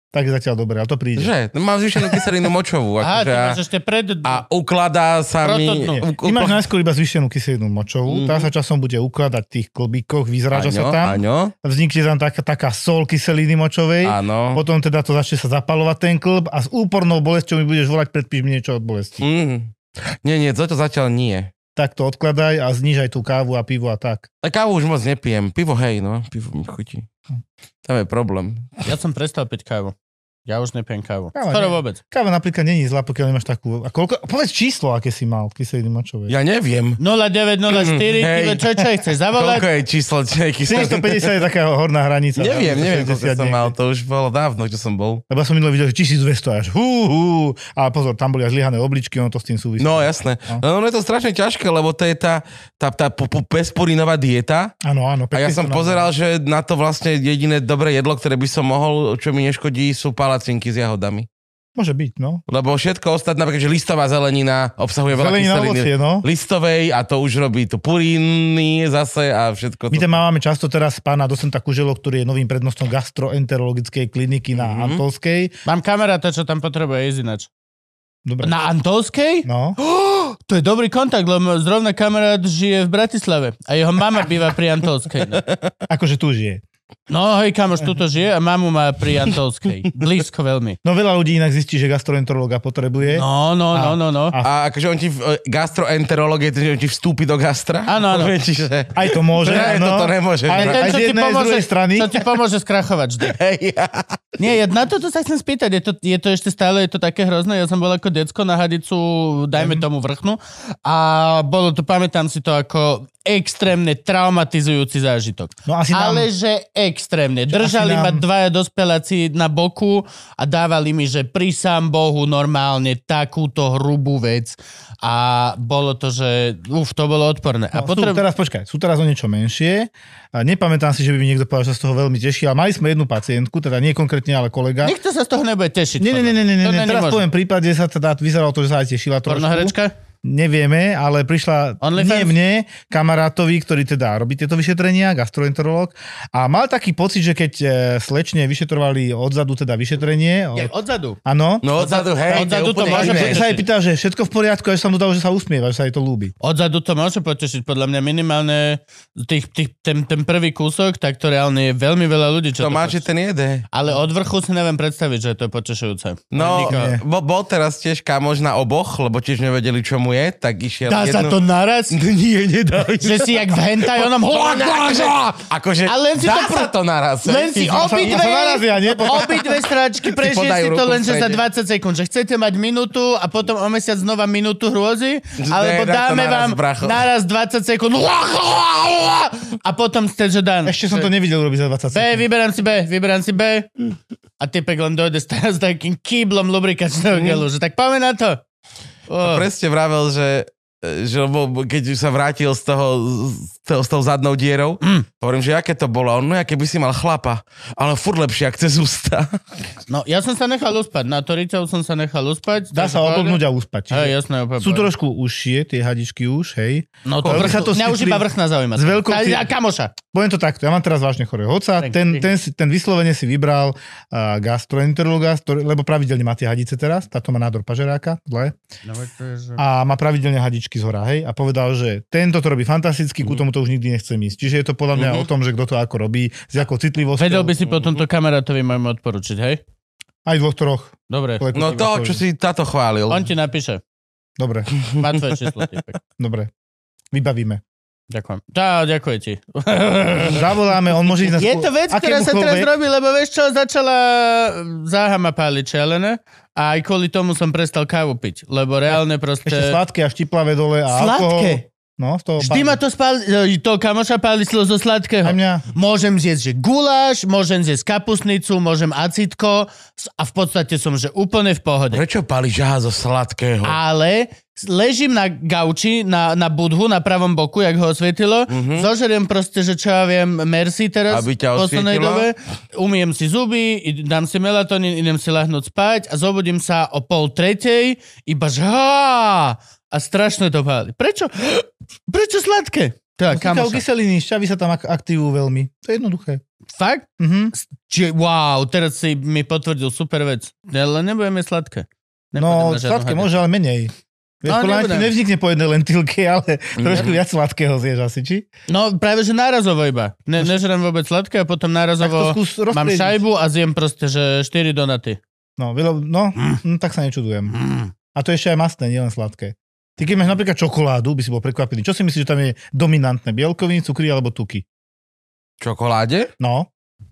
Tak je zatiaľ dobre, ale to Mhm. príde. Že? No, Mám zvýšenú kyselinu močovú. Aha, ty Akože, a, máš ešte pred... a No. ukladá sa mi... Prototnú. Nie. u- Ty máš najskôr iba zvýšenú kyselinu močovú, tá Mhm. sa časom bude ukladať v tých klobíkoch, vyzráža sa Áno, tam, áno, vznikne tam taká, taká sol kyseliny močovej, áno. potom teda to začne sa zapalovať ten klb a s úpornou bolesťou mi budeš volať predpíš mi niečo od bolesti. Mm. Nie, nie, toto zatiaľ nie. Tak to odkladaj a znižaj tú kávu a pivo a tak. A kávu už moc nepijem. Pivo, hej, no. Pivo mi chutí. Tam je problém. Ja som prestal piť kávu. Ja už nepijem kávu. Káva Skoro nie. vôbec. Káva napríklad není zlá, pokiaľ nemáš takú... A koľko, povedz číslo, aké si mal kyseliny močovej. Ja neviem, 0904, Hej. hey. čo, čo, chceš zavolať? koľko je číslo nejaký. 750 je taká horná hranica. Neviem, neviem, koľko 760 som niekde. mal. To už bolo dávno, čo som bol. Lebo ja som minulý videl, že 1200 až hú, hú. A pozor, tam boli aj zlyhané obličky, ono to s tým súvisí. No jasné. No, No. no je to strašne ťažké, lebo to je tá, tá, tá po, po, bezpurinová dieta. Áno, áno. A ja pekne som to nám- pozeral, že na to vlastne jediné dobré jedlo, ktoré by som mohol, čo mi neškodí, sú palacinky s jahodami. Môže byť, no. Lebo všetko ostatné, napríklad, že listová zelenina obsahuje veľa Zelení na kyseliny. ovocie, no. listovej a to už robí tu puriny zase a všetko to. My tam máme často teraz pána docenta Kuželo, ktorý je novým prednostom gastroenterologickej kliniky Mhm. na mm-hmm. Antolskej. Mám kamaráta, čo tam potrebuje ísť ináč. Dobre. Na Antolskej? No, To je dobrý kontakt, lebo zrovna kamarát žije v Bratislave a jeho mama býva pri Antolskej. No, akože tu žije. no hej, kamoš, tuto žije a mamu má pri Antolskej. Blízko veľmi. No veľa ľudí inak zistí, že gastroenterologa potrebuje. No, no, no, no, no. A akože on ti, v- e, gastroenterológ je ten, že on ti vstúpi do gastra? Áno, áno. Povie ti, že... Aj to môže, Ne, áno. toto nemôže. Ten, Aj, aj čo z ti jednej, aj z pomôže- druhej strany. Čo ti pomôže skrachovať vždy. Hej, ja. Nie, ja na toto sa chcem spýtať, je to, je to ešte stále, je to také hrozné, ja som bol ako decko na hadicu, dajme tomu vrchnu, a bolo to, pamätám si to ako extrémne traumatizujúci zážitok. No asi nám- Ale že extrémne. Držali asi ma nám- dvaja dospeláci na boku a dávali mi, že prísam Bohu normálne takúto hrubú vec a bolo to, že uf, to bolo odporné. A No, sú potrebu... teraz, počkaj, sú teraz o niečo menšie. A nepamätám si, že by mi niekto povedal, že sa z toho veľmi teší. Ale mali sme jednu pacientku, teda nie konkrétne, ale kolega. Nikto sa z toho nebude tešiť. Nie, nie, podľa nie, nie, mňa. nie, To nie. ne- Teraz nemôže. poviem prípad, kde sa teda vyzeralo to, že sa aj tešila trošku. Pornoherečka? Nevieme, ale prišla Only nie fans? mne, kamarátovi, ktorý teda robí tieto vyšetrenia, gastroenterológ. A mal taký pocit, že keď e, slečne vyšetrovali odzadu teda vyšetrenie, Je, od- odzadu. áno, No odzadu, hej, Odzadu to úplne môže iné. byť. sa jej pýtal, že všetko v poriadku, až sa mu zdalo, že sa usmieva, že sa jej to ľúbi. Odzadu to môže potešiť, podľa mňa minimálne tých, tých, ten, ten prvý kúsok, tak to reálne je veľmi veľa ľudí, čo To to, má, poteší. že ten jede. Ale od vrchu si neviem predstaviť, že to je potešujúce. No, Nie. bo, bol teraz tiež kamož na oboch, lebo tiež nevedeli, čo mu je, tak išiel Dá sa to jednu... naraz? Nie, nedá. Že si jak v hentai onom Akože, akože A len si dá to pr- sa to naraz. Len si hej. Ty- obidve, sa narazia, nie? Potom- obidve stráčky prežili si podajú to ruku len, že za 20 všade. sekúnd. Že chcete mať minútu a potom o mesiac znova minútu hrôzy, alebo dá to dáme naraz, vám bracho. naraz 20 sekúnd a potom ste, že dan. Ešte som to nevidel robiť za B, 20 sekúnd. vyberám si B, vyberám si B. A typek len dojde s- s takým kýblom Mhm. lubrikačného gelu, že tak poďme na to. Oh. presne vravel, že e, že lebo keď už sa vrátil z toho, z toho s tou zadnou dierou, mm. hovorím, že aké to bolo. A On, no ja keby si mal chlapa, ale furt lepšie, ak cez ústa. No, ja som sa nechal uspať, na Toricov som sa nechal uspať. Dá takže sa pohoda. oblbnúť a uspať. Čiže Hej, jasné, úplne. sú trošku užšie, tie hadičky už, hej. No to Ale vrchu, sa to mňa už skytli- iba vrchná zaujíma. s veľkou Tá, fi- ja, kamoša. Poviem to takto, ja mám teraz vážne chorého hoca, Frank, ty. ten, ten, si- ten vyslovene si vybral uh, gastroenterologa, ktorý- lebo pravidelne má tie hadice teraz, táto má nádor pažeráka, zle, a má pravidelne hadičky z hora, hej, a povedal, že tento to robí fantasticky, ku tomu to už nikdy nechcem ísť. Čiže je to podľa mňa o tom, že kto to ako robí, s akou citlivosťou. Vedel by si po tomto kamarátovi môjmu odporučiť, hej? Aj dvoch, troch. Dobre, No to, čo si táto chválil. on ti napíše. Dobre, Má tvoje číslo, typek. dobre. Vybavíme. Ďakujem. Tá, ďakujem ti. Zavoláme, on môže ísť na Je to vec, ktorá sa teraz akémukoľvek- robí, lebo vieš čo, začala záhama páliť čelene a aj kvôli tomu som prestal kávu piť, lebo reálne proste... Ešte sladké a štiplavé dole a alkohol. Sladké? No, z toho Vždy pár- ma to spal, e, to kamoša pálilo zo sladkého. Aj mňa. Môžem zjesť, že guláš, môžem zjesť kapusnicu, môžem acitko s- a v podstate som, že úplne v pohode. Prečo pali žáha zo sladkého? Ale s- ležím na gauči, na, na budhu, na pravom boku, jak ho osvietilo. Zožeriem proste, že čo ja viem, Mercy teraz Mhm. Aby ťa v poslednej osvietilo? dobe. Umiem si zuby, id- dám si melatonín, idem si lahnúť spať a zobudím sa o pol tretej, iba že há! a strašne to páli. Prečo? Prečo sladké? Tak, Kamoša. kamoša. kyseliny, šťavy sa tam ak- aktivujú veľmi. To je jednoduché. Fakt? Mhm. Čiže, wow, teraz si mi potvrdil super vec. Ne, ale nebudeme sladké. Nepôjdem No, na žiadnu sladké hadu. môže, ale menej. Vieš, No, podľa mňa ti nebudem. nevznikne po jednej lentilke, ale Mhm. Mhm. trošku viac sladkého zješ asi, či? No práve, že nárazovo iba. Ne, nežerem vôbec sladké a potom Tak to nárazovo skús mám rozpriediť. šajbu a zjem proste, že 4 donaty. No, veľa, no mm. tak sa nečudujem. Mm. A to je ešte aj masné, nielen sladké. Ty keď máš napríklad čokoládu, by si bol prekvapený. Čo si myslíš, že tam je dominantné? Bielkoviny, cukry alebo tuky? Čokoláde? No,